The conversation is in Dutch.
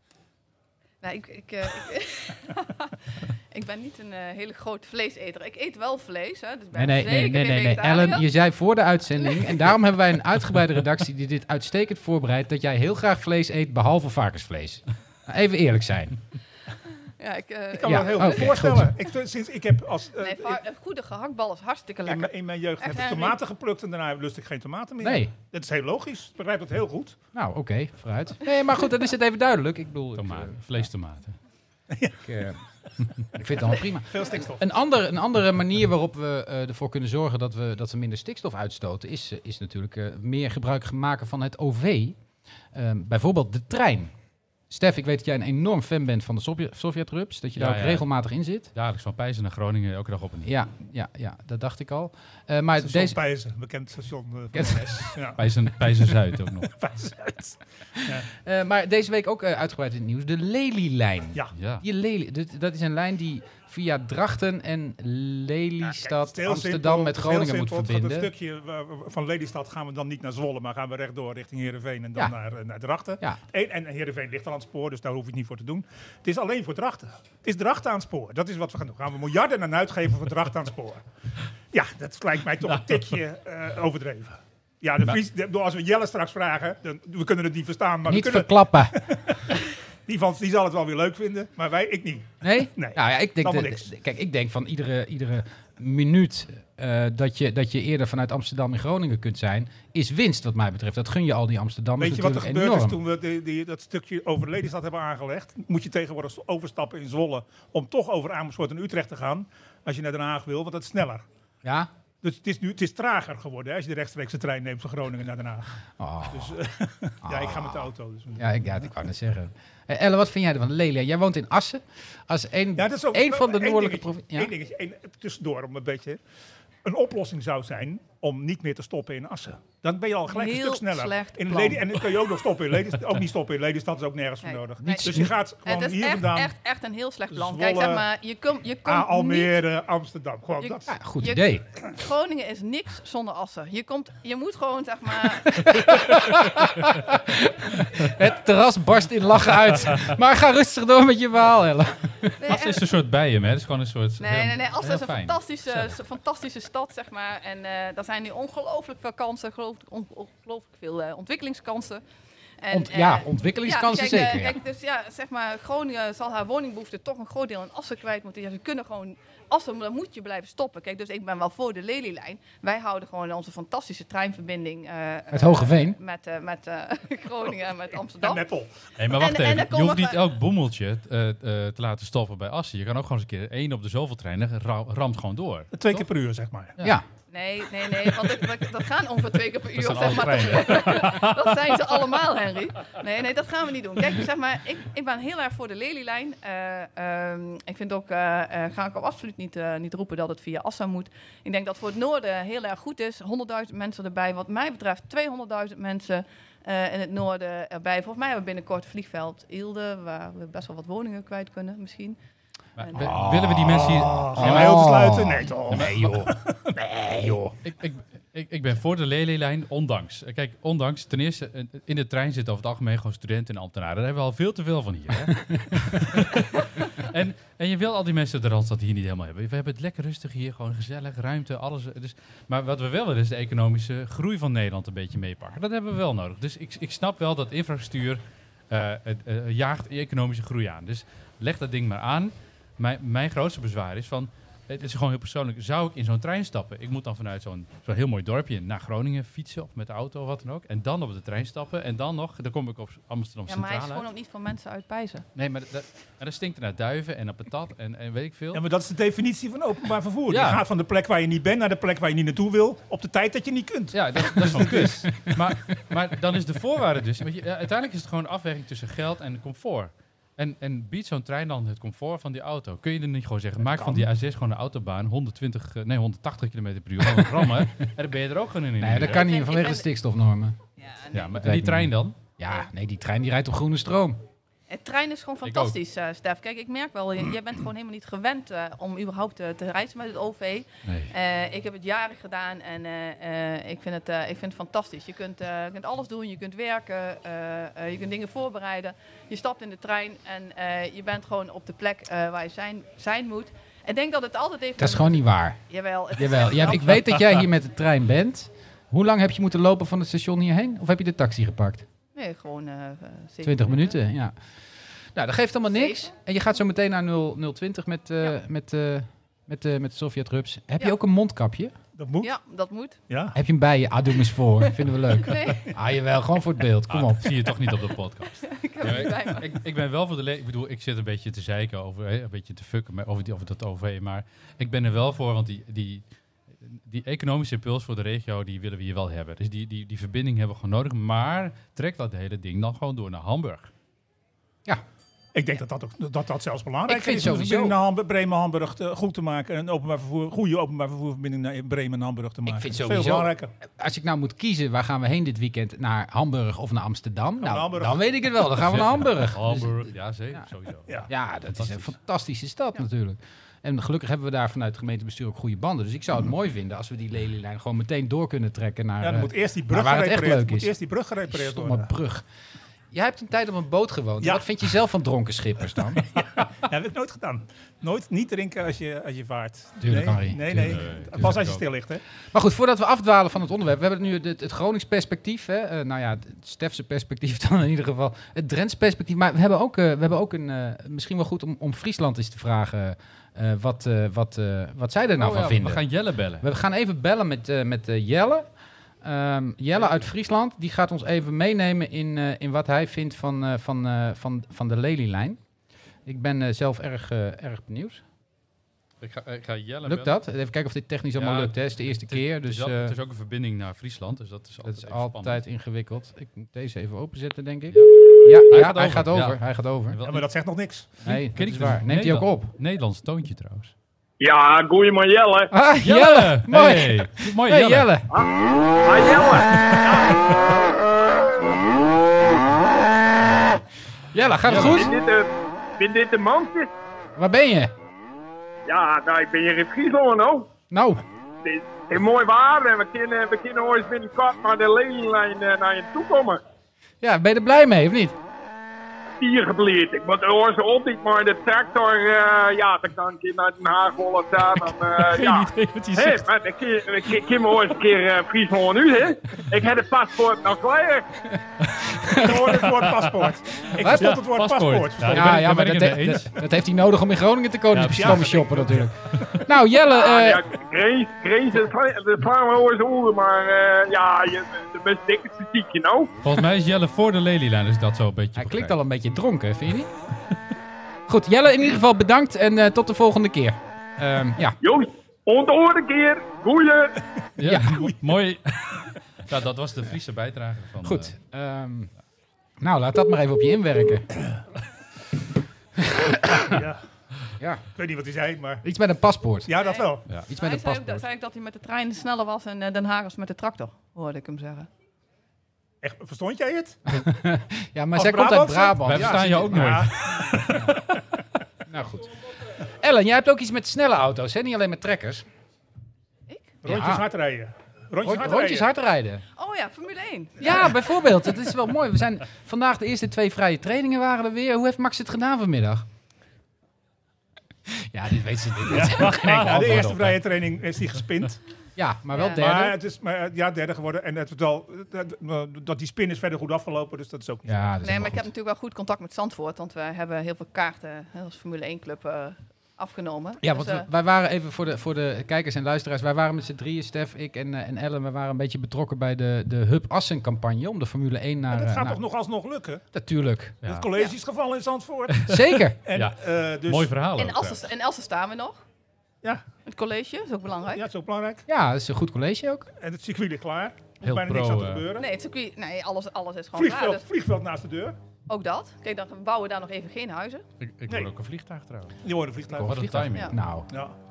Nou, ik, ik, eh, ik, ik ben niet een eh, hele grote vleeseter. Ik eet wel vlees, hè. Dus ben Nee, nee, nee, nee, zeker geen nee, nee. vegetariër. Ellen, je zei voor de uitzending, en daarom hebben wij een uitgebreide redactie die dit uitstekend voorbereidt, dat jij heel graag vlees eet, behalve varkensvlees. Nou, Even eerlijk zijn. Ja, ik, eh, Ik kan Ja, me dat heel oké, goed voorstellen. Ik, sinds ik heb als, eh, nee, va- eh, goede gehaktbal is hartstikke in, lekker. mijn- in mijn jeugd heb Echt, ik eh, tomaten geplukt en daarna lust ik geen tomaten meer. Nee. Dat is heel logisch. Ik begrijp dat heel goed. Nou, oké, vooruit. Nee, maar goed, dan is het even duidelijk. Ik bedoel, ik, Tomaten, vleestomaten. eh, ik, eh, ik vind het allemaal prima. Veel stikstof. Een, ander, een andere manier waarop we eh, ervoor kunnen zorgen dat we, dat we minder stikstof uitstoten, is, eh, is natuurlijk eh, meer gebruik maken van het OV. Ehm, bijvoorbeeld de trein. Stef, ik weet dat jij een enorm fan bent van de Sovjet- Sovjet-rups, dat je Ja, daar ook ja. regelmatig in zit. Dagelijks van Pijzen naar Groningen, elke dag op en neer. Ja, ja, ja, dat dacht ik al. Eh, maar Station deze, Pijzen, bekend station eh, van Kent- de West. Ja. Pijzen, Pijzen Zuid ook nog. eh, maar deze week ook eh, uitgebreid in het nieuws, de Lelylijn. Ja. Ja. Die Lely, dit- dat is een lijn die via Drachten en Lelystad, Heel Amsterdam met heel Groningen moet simpel. Het gaat verbinden. Een stukje eh, van Lelystad gaan we dan niet naar Zwolle, maar gaan we rechtdoor richting Heerenveen en dan Ja. naar, eh, naar Drachten. Ja. En, en Heerenveen ligt al aan het spoor, dus daar hoef je het niet voor te doen. Het is alleen voor Drachten. Het is Drachten aan het spoor. Dat is wat we gaan doen. Gaan we miljarden aan uitgeven voor Drachten aan het spoor. Ja, dat lijkt mij toch een tikje eh, overdreven. Ja, de Nou. Fries, de- als we Jelle straks vragen, dan, we kunnen het niet verstaan, maar we Niet kunnen, verklappen. die, van, die zal het wel weer leuk vinden, maar wij, ik niet. Nee? Nee. Nou ja, ik denk, Allemaal dat- niks. kijk, ik denk van iedere, iedere minuut eh, dat, je, dat je eerder vanuit Amsterdam in Groningen kunt zijn, is winst wat mij betreft. Dat gun je al die Amsterdammers Weet je wat er natuurlijk gebeurd enorm. is toen we die, die, dat stukje over Lelystad hebben aangelegd? Moet je tegenwoordig overstappen in Zwolle om toch over Amersfoort en Utrecht te gaan als je naar Den Haag wil, want dat is sneller. Ja? Dus het is nu het is trager geworden hè, als je de rechtstreekse trein neemt van Groningen naar Den Haag. Oh, Dus- Ja, ik ga met de auto. Dus. Ah. ja, ik, ja, ik wou net zeggen. Eh, Ellen, wat vind jij ervan? Lelia, jij woont in Assen. Als een, Ja, dat is ook- een van de één noordelijke dingetje, provincies. Ja? één dingetje, één- tussendoor om een beetje. Een oplossing zou zijn om niet meer te stoppen in Assen. Dan ben je al gelijk Heel een stuk sneller. slecht in plan. Lely- en dan kun je ook nog stoppen in Lelystad. Ook niet stoppen in Lelystad is ook nergens voor Nee, nodig. nee. Dus je gaat Het gewoon is hier echt, vandaan. echt, echt een heel slecht plan. Kijk, Zwolle, zeg maar, je komt je A, komt niet... Almere, Amsterdam. Gewoon Je- dat. Ja, goed Je- idee. Groningen is niks zonder Assen. Je, komt, je moet gewoon, zeg maar... Het terras barst in lachen uit. Maar ga rustig door met je verhaal, Ellen. Nee, Assen echt. is een soort bijen, hè? Het is gewoon een soort... Nee, heel- nee, nee. Assen heel is een fijn. fantastische, s- fantastische stad, zeg maar. En eh daar zijn nu ongelooflijk veel kansen, geloof- on- ongelooflijk veel eh, ontwikkelingskansen. En, Ont- eh, ja, ontwikkelingskansen ja, kijk, eh, zeker. ja. kijk, dus ja, zeg maar, Groningen zal haar woningbehoefte toch een groot deel in Assen kwijt moeten. Ja, ze kunnen gewoon Assen, dan moet je blijven stoppen. Kijk, dus ik ben wel voor de Lelylijn. Wij houden gewoon onze fantastische treinverbinding. eh, Met eh, Hogeveen? Met, eh, met eh, Groningen en met En Amsterdam. Meppel. Nee, maar En- wacht en even. dan je komen hoeft niet we- elk bommeltje eh, eh, te laten stoppen bij Assen. Je kan ook gewoon eens een keer één op de zoveel treinen ra- ramt gewoon door. Twee keer per uur, zeg maar. Ja. Nee, nee, nee, want dat, dat- dat gaan ongeveer twee keer per uur. zijn zeg maar, alle dat zijn ze allemaal, Henry. Nee, nee, dat gaan we niet doen. Kijk, zeg maar, ik, ik ben heel erg voor de lelielijn. Eh, ehm, ik vind ook, eh, eh, ga ik ook absoluut niet, eh, niet roepen dat het via Assa moet. Ik denk dat voor het noorden heel erg goed is. 100.000 mensen erbij. Wat mij betreft 200.000 mensen eh, in het noorden erbij. Volgens mij hebben we binnenkort vliegveld Ilde, waar we best wel wat woningen kwijt kunnen misschien. Maar En- we- Ah, Oh. willen we die mensen hier... Gaan we heel te sluiten? Nee, toch? Nee, joh. Ik, ik, ik, ik, ik ben voor de lelylijn, ondanks. Eh, Kijk, ondanks, ten eerste, eh, in de trein zitten over het algemeen gewoon studenten en ambtenaren. Daar hebben we al veel te veel van hier. Hè? en, en je wil al die mensen uit de Randstad hier niet helemaal hebben. We hebben het lekker rustig hier, gewoon gezellig, ruimte, alles. eh, Dus, maar wat we wel willen is de economische groei van Nederland een beetje meepakken. Dat hebben we wel nodig. Dus ik, ik snap wel dat infrastructuur eh, het, eh, jaagt economische groei aan. Dus leg dat ding maar aan. Mijn, mijn grootste bezwaar is van, het is gewoon heel persoonlijk. Zou ik in zo'n trein stappen? Ik moet dan vanuit zo'n zo'n heel mooi dorpje naar Groningen fietsen of met de auto of wat dan ook. En dan op de trein stappen. En dan nog, dan kom ik op Amsterdam Ja, maar Centraal hij is uit. gewoon ook niet voor mensen uit Pijzen. Nee, maar dat, dat, maar dat stinkt er naar duiven en naar patat en, en weet ik veel. Ja, maar dat is de definitie van openbaar vervoer. Ja. Je gaat van de plek waar je niet bent naar de plek waar je niet naartoe wil, op de tijd dat je niet kunt. Ja, dat, dat is wel kus. Maar, maar dan is de voorwaarde dus... Want je, ja, uiteindelijk is het gewoon een afweging tussen geld en comfort. En, en biedt zo'n trein dan het comfort van die auto? Kun je er niet gewoon zeggen, maak van die A6 gewoon een autobaan... 120, eh, nee, 180 km per uur, gewoon rammen. en dan ben je er ook gewoon in. in Nee, een dat uur. kan niet ben- vanwege ik de ben- stikstofnormen. Ja, Ja, maar Dat die lijkt me trein niet. dan? Ja, nee, die trein die rijdt op groene stroom. Het trein is gewoon Ik ook. fantastisch, eh, Stef. Kijk, ik merk wel, j- jij bent gewoon helemaal niet gewend eh, om überhaupt eh, te reizen met het OV. Nee. Eh, ik heb het jaren gedaan en eh, eh, ik, vind het, eh, ik vind het fantastisch. Je kunt, eh, je kunt alles doen, je kunt werken, eh, eh, je kunt dingen voorbereiden. Je stapt in de trein en eh, je bent gewoon op de plek eh, waar je zijn, zijn moet. Ik denk dat het altijd even... Dat is gewoon niet waar. Jawel. het is Jawel, echt ja, wel- ik weet dat jij hier met de trein bent. Hoe lang heb je moeten lopen van het station hierheen? Of heb je de taxi gepakt? Nee, gewoon... eh, eh, zeven 20 minuten, ja. Nou, dat geeft allemaal niks. Zeven. En je gaat zo meteen naar 0, 020 met, eh, met, eh, met, eh, met de Sovjet-rups. Heb je Ja. ook een mondkapje? Dat moet. Ja. eh. Ja, dat moet. Heb je hem bij je? Ah, doe hem eens voor. Vinden we leuk. Nee, Ah, jawel, gewoon voor het beeld. Kom Ah, op. dat zie je toch niet op de podcast. ik heb Ja, het niet bij me. ik, ik ben wel voor de... le- Ik bedoel, ik zit een beetje te zeiken over... hè, Een beetje te fucken maar over, die, over dat OV. Maar ik ben er wel voor, want die, die, die economische impuls voor de regio... die willen we hier wel hebben. Dus die, die, die verbinding hebben we gewoon nodig. Maar trek dat hele ding dan gewoon door naar Hamburg. Ik denk dat, dat, ook, dat dat zelfs belangrijk Ik vind is. om de sowieso- verbinding naar Hamburg, Bremen-Hamburg eh, goed te maken. en Een openbaar vervoer, goede openbaar vervoerverbinding naar Bremen en Hamburg te maken. vind Dat is sowieso- Veel belangrijker. Als ik nou moet kiezen, waar gaan we heen dit weekend? Naar Hamburg of naar Amsterdam? naar Nou, Hamburg. dan weet ik het wel. Dan gaan we naar Hamburg. Hamburg, ja zeker, ja. sowieso. Ja. Ja, dat is een Fantastisch. fantastische stad natuurlijk. En gelukkig hebben we daar vanuit het gemeentebestuur ook goede banden. Dus ik zou het Mm. mooi vinden als we die lelylijn gewoon meteen door kunnen trekken naar... Ja, dan eh, moet eerst die maar brug waar het echt gerepareerd, leuk moet is. eerst die brug die gerepareerd stomme worden. brug. Jij hebt een tijd op een boot gewoond. Ja. Wat vind je zelf van dronken schippers dan? Dat heb ik nooit gedaan. Nooit niet drinken als je, als je vaart. Tuurlijk, nee, Harry. Nee, nee. Tuurlijk. Nee, Pas als tuurlijk je ook. stil ligt, hè. maar goed, voordat we afdwalen van het onderwerp. We hebben nu het, het Gronings perspectief. Hè? Eh, nou ja, het Stefse perspectief dan in ieder geval. Het Drents perspectief. Maar we hebben ook, eh, we hebben ook een... eh, misschien wel goed om, om Friesland eens te vragen... eh, wat, eh, wat, eh, wat zij er nou Oh van ja, vinden. We gaan Jelle bellen. We gaan even bellen met, eh, met eh, Jelle. Ehm, Jelle uit Friesland, die gaat ons even meenemen in, eh, in wat hij vindt van, eh, van, eh, van, van de Lelylijn. Ik ben eh, zelf erg, eh, erg benieuwd. Ik ga, ik ga Jelle Lukt bellen. dat? Even kijken of dit technisch allemaal Ja, lukt. Hè? Het is de eerste Het is- keer, het is dus al- eh, het is ook een verbinding naar Friesland, dus dat is altijd, dat is even spannend. altijd ingewikkeld. Ik moet deze even openzetten, denk ik. Ja, ja, hij, gaat over, over. ja. Hij gaat over. Wel- Ja, maar dat zegt nog niks. Nee, dat Ken is ik dus waar. Neemt hij ook Nederland- op? Nederlands toontje trouwens. Ja, goeie man Jelle. Ah, Jelle! Mooi! Hey, mooi Hey, Jelle. Jelle! Ah, Jelle. Jelle, gaat het goed? Ben dit, de, ben dit de man? Waar ben je? Ja, nou, ik ben hier in Friesland, nou. Nou, Het is- het is mooi waar en we kunnen, we kunnen ooit binnenkort naar de lelijn eh, naar je toe komen. ja, ben je er blij mee, of niet? Hier gebleerd. Ik moet ooit zo altijd maar de tractor, eh, ja, dan kan ik hier naar Den Haag rollen staan. Dan, eh, ja. Hé, maar ik ken- ik ken- ik ken me ooit een keer eh, Friesland nu, hè. Ik heb het paspoort nog klaar. Ik hoorde het woord paspoort. Ik verstond het woord Paspoort. paspoort. Ja, Ja, ben- ja daar maar ben dat, ik het mee he- eens. dat- dat heeft hij nodig om in Groningen te komen. Ja, dus ja, komen shoppen natuurlijk. nou, Jelle, Ja, eh, ja, Grace, Grace, dat sla- dat slaan we ooit over, maar eh, ja, je, de best dikke nou. statiek, you know. Volgens mij is Jelle voor de lelylijn, dus dat zo een beetje hij klinkt begrijp. al een beetje dronken, vind je niet? Goed, Jelle, in ieder geval bedankt en eh, tot de volgende keer. Ehm, ja, Joost, onthoor een keer, goeie. Ja, mo- mooi. nou, dat was de Friese bijdrage van... eh, goed. Ehm, nou, laat dat maar even op je inwerken. Ja. Ja, Ik weet niet wat hij zei, maar... iets met een paspoort. Ja, dat wel. Iets met Hij een zei ook, dat, paspoort. zei ook dat hij met de trein sneller was in eh, Den Haag als met de tractor, hoorde ik hem zeggen. Echt, verstond jij het? Ja, maar Als zij komt uit Brabantse? Wij Brabant. Ja. verstaan je ook nooit. Ja, Nou goed. Ellen, jij hebt ook iets met snelle auto's, hè? Niet alleen met trekkers. rondjes Ja. hard rijden. Rondjes hard Rondjes rijden. hard rijden. Oh ja, Formule 1. Ja, bijvoorbeeld. Dat is wel mooi. We zijn vandaag de eerste twee vrije trainingen waren er weer. Hoe heeft Max het gedaan vanmiddag? Ja, dit weet ze niet. Ja, de eerste Ja, vrije training is hij gespind. ja maar wel Ja. derde. Maar het is maar, eh, ja, derde geworden. En het is wel, eh, eh, dat die spin is verder goed afgelopen, dus dat is ook niet. ja, dat is Nee, maar ik heb helemaal natuurlijk wel goed contact met Zandvoort, want we hebben heel veel kaarten hè, als Formule 1 club eh, afgenomen. Ja, Dus, want we- eh, wij waren even voor de, voor de kijkers en luisteraars. Wij waren met z'n drieën, Stef, ik en, eh, en Ellen. We waren een beetje betrokken bij de, de Hub Assen-campagne om de Formule 1 naar... Maar dat eh, gaat naar- toch nog alsnog lukken? Natuurlijk. Ja. Het college is gevallen in Zandvoort. Zeker. En, Ja. eh, dus, Mooi verhaal. in, ook, Elsen, in Elsen staan we nog. Ja. Het college, dat is ook belangrijk. Ja, het is ook belangrijk. Ja, dat is een goed college ook. En het circuit ligt klaar. Er hoeft Heel bijna pro, niks aan te eh, gebeuren. Nee, het circuit, nee alles, alles is gewoon klaar. vliegveld, dus vliegveld naast de deur. ook dat. Kijk, dan bouwen we daar nog even geen huizen. eh. Ik, ik Nee. hoor ook een vliegtuig trouwens. Die worden vliegtuig. Wat een Vliegtuig. timing. Ja. Nou, Ja.